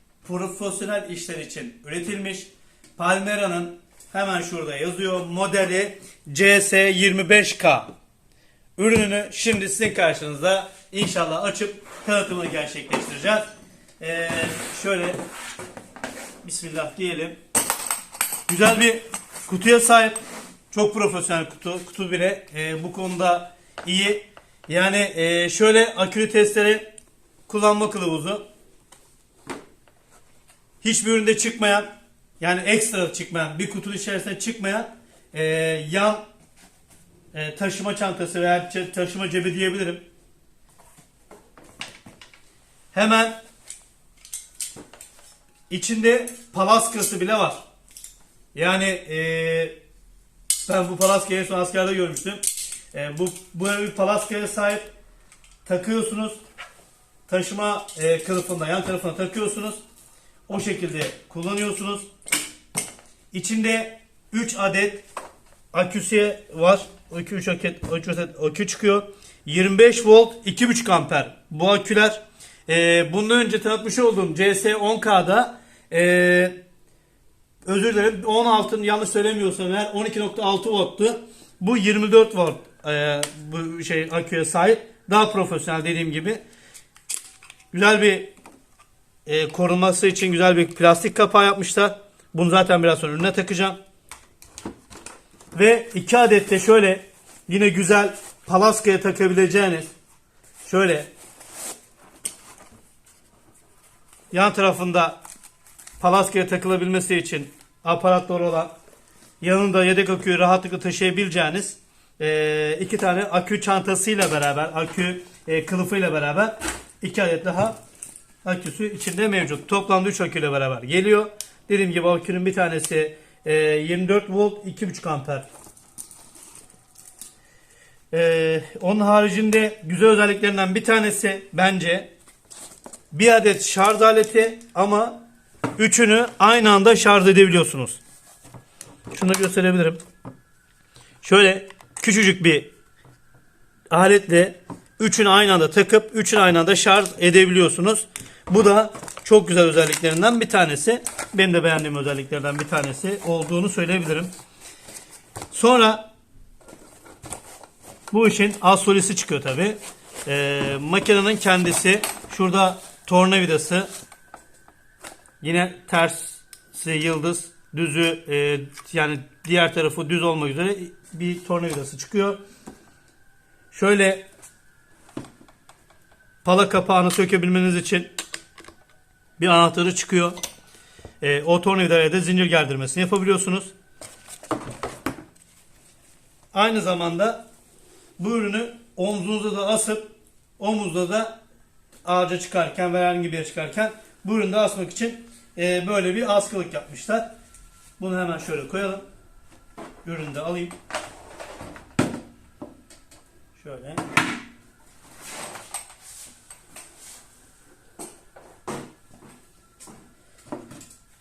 Profesyonel işler için üretilmiş. Palmera'nın hemen şurada yazıyor. Modeli CS25K. Ürününü şimdi sizin karşınızda inşallah açıp tanıtımını gerçekleştireceğiz. E, şöyle Bismillah diyelim. Güzel bir kutuya sahip. Çok profesyonel kutu. Kutu bile e, bu konuda iyi. Yani e, şöyle akülü testleri kullanma kılavuzu. Hiçbir üründe çıkmayan yani ekstra çıkmayan bir kutunun içerisinde çıkmayan e, yan e, taşıma çantası veya taşıma cebi diyebilirim. Hemen içinde palaskası bile var. Yani e, ben bu palaskayı en son askerde görmüştüm. E, bu böyle bir palaskaya sahip takıyorsunuz. Taşıma e, kılıfında yan tarafına takıyorsunuz. O şekilde kullanıyorsunuz. İçinde 3 adet aküsü var. 2 3 adet, 3 adet akü çıkıyor. 25 volt 2,5 amper bu aküler. E, bundan önce tanıtmış olduğum CS10K'da e, özür dilerim 16'ın yanlış söylemiyorsam eğer 12.6 volttu. Bu 24 volt e, bu şey aküye sahip. Daha profesyonel dediğim gibi. Güzel bir e, korunması için güzel bir plastik kapağı yapmışlar. Bunu zaten biraz sonra önüne takacağım. Ve iki adet de şöyle yine güzel palaskaya takabileceğiniz şöyle yan tarafında palaskaya takılabilmesi için aparatları olan yanında yedek aküyü rahatlıkla taşıyabileceğiniz e, iki tane akü çantasıyla beraber akü e, kılıfıyla beraber iki adet daha aküsü içinde mevcut. Toplamda 3 aküyle beraber geliyor. Dediğim gibi akünün bir tanesi e, 24 volt 2,5 amper. E, onun haricinde güzel özelliklerinden bir tanesi bence bir adet şarj aleti ama üçünü aynı anda şarj edebiliyorsunuz. Şunu gösterebilirim. Şöyle küçücük bir aletle üçünü aynı anda takıp üçünü aynı anda şarj edebiliyorsunuz. Bu da çok güzel özelliklerinden bir tanesi. Benim de beğendiğim özelliklerden bir tanesi olduğunu söyleyebilirim. Sonra bu işin asolisi çıkıyor tabi. Ee, makinenin kendisi şurada tornavidası yine tersi yıldız düzü e, yani diğer tarafı düz olmak üzere bir tornavidası çıkıyor. Şöyle pala kapağını sökebilmeniz için bir anahtarı çıkıyor. E, o tornavidaya da zincir gerdirmesini yapabiliyorsunuz. Aynı zamanda bu ürünü omzunuza da asıp omuzda da ağaca çıkarken veya herhangi bir yere çıkarken bu ürünü de asmak için e, böyle bir askılık yapmışlar. Bunu hemen şöyle koyalım. Ürünü de alayım. Şöyle.